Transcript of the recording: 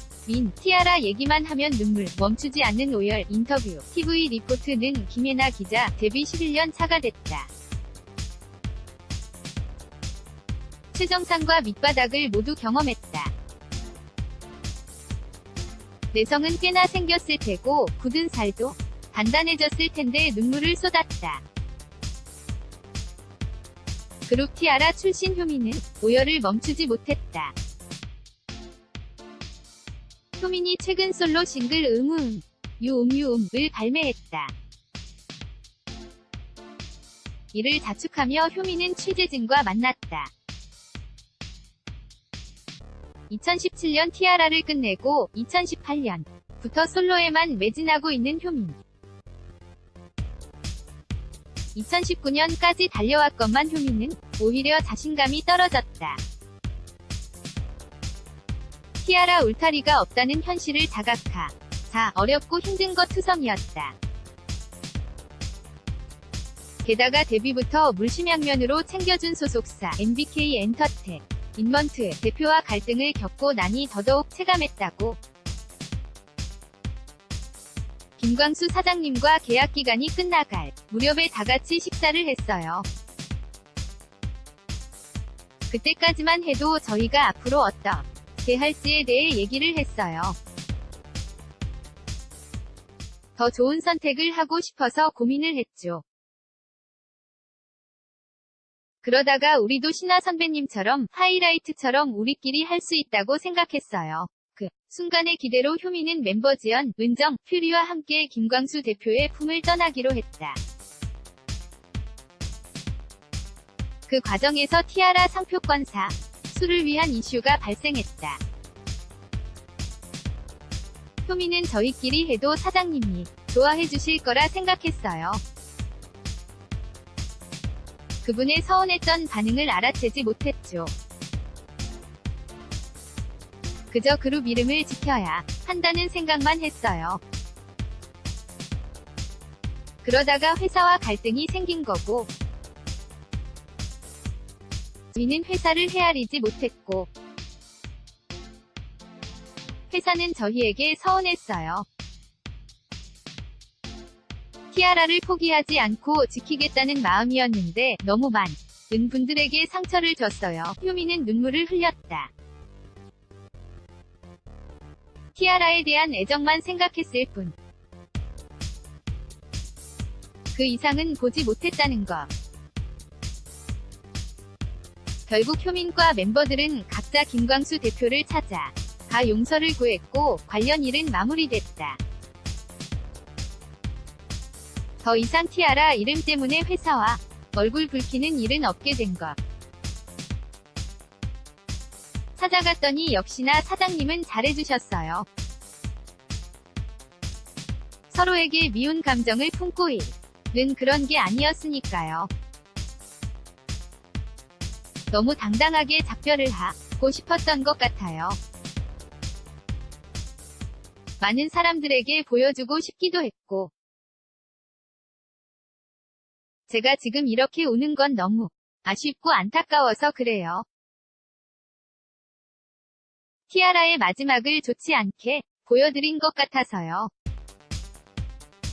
민, 티아라 얘기만 하면 눈물, 멈추지 않는 오열, 인터뷰, TV 리포트는 김혜나 기자, 데뷔 11년 차가 됐다. 최정상과 밑바닥을 모두 경험했다. 내성은 꽤나 생겼을 테고, 굳은 살도 단단해졌을 텐데 눈물을 쏟았다. 그룹 티아라 출신 효민은 오열을 멈추지 못했다. 효민이 최근 솔로 싱글 음음, 유음유음을 발매했다. 이를 자축하며 효민은 취재진과 만났다. 2017년 티아라를 끝내고 2018년부터 솔로에만 매진하고 있는 효민. 2019년까지 달려왔건만 효민은 오히려 자신감이 떨어졌다. 티아라 울타리가 없다는 현실을 자각하. 자, 어렵고 힘든 것 투성이었다. 게다가 데뷔부터 물심양면으로 챙겨준 소속사 MBK 엔터텍, 인먼트 대표와 갈등을 겪고 나니 더더욱 체감했다고. 김광수 사장님과 계약 기간이 끝나갈 무렵에 다같이 식사를 했어요. 그때까지만 해도 저희가 앞으로 어떻게 할지에 대해 얘기를 했어요. 더 좋은 선택을 하고 싶어서 고민을 했죠. 그러다가 우리도 신화 선배님처럼 하이라이트처럼 우리끼리 할 수 있다고 생각했어요. 그 순간의 기대로 효민은 멤버 지연, 은정, 퓨리와 함께 김광수 대표의 품을 떠나기로 했다. 그 과정에서 티아라 상표권사 수를 위한 이슈가 발생했다. 효민은 저희끼리 해도 사장님이 좋아해 주실 거라 생각했어요. 그분의 서운했던 반응을 알아채지 못했죠. 그저 그룹 이름을 지켜야 한다는 생각만 했어요. 그러다가 회사와 갈등이 생긴 거고, 저희는 회사를 헤아리지 못했고, 회사는 저희에게 서운했어요. 티아라를 포기하지 않고 지키겠다는 마음이었는데 너무 많은 분들에게 상처를 줬어요. 효미는 눈물을 흘렸다. 티아라에 대한 애정만 생각했을 뿐. 그 이상은 보지 못했다는 것. 결국 효민과 멤버들은 각자 김광수 대표를 찾아 가 용서를 구했고 관련 일은 마무리됐다. 더 이상 티아라 이름 때문에 회사와 얼굴 붉히는 일은 없게 된 것. 찾아갔더니 역시나 사장님은 잘해주셨어요. 서로에게 미운 감정을 품고 일은 그런 게 아니었으니까요. 너무 당당하게 작별을 하고 싶었던 것 같아요. 많은 사람들에게 보여주고 싶기도 했고, 제가 지금 이렇게 우는 건 너무 아쉽고 안타까워서 그래요. 티아라의 마지막을 좋지 않게 보여드린 것 같아서요.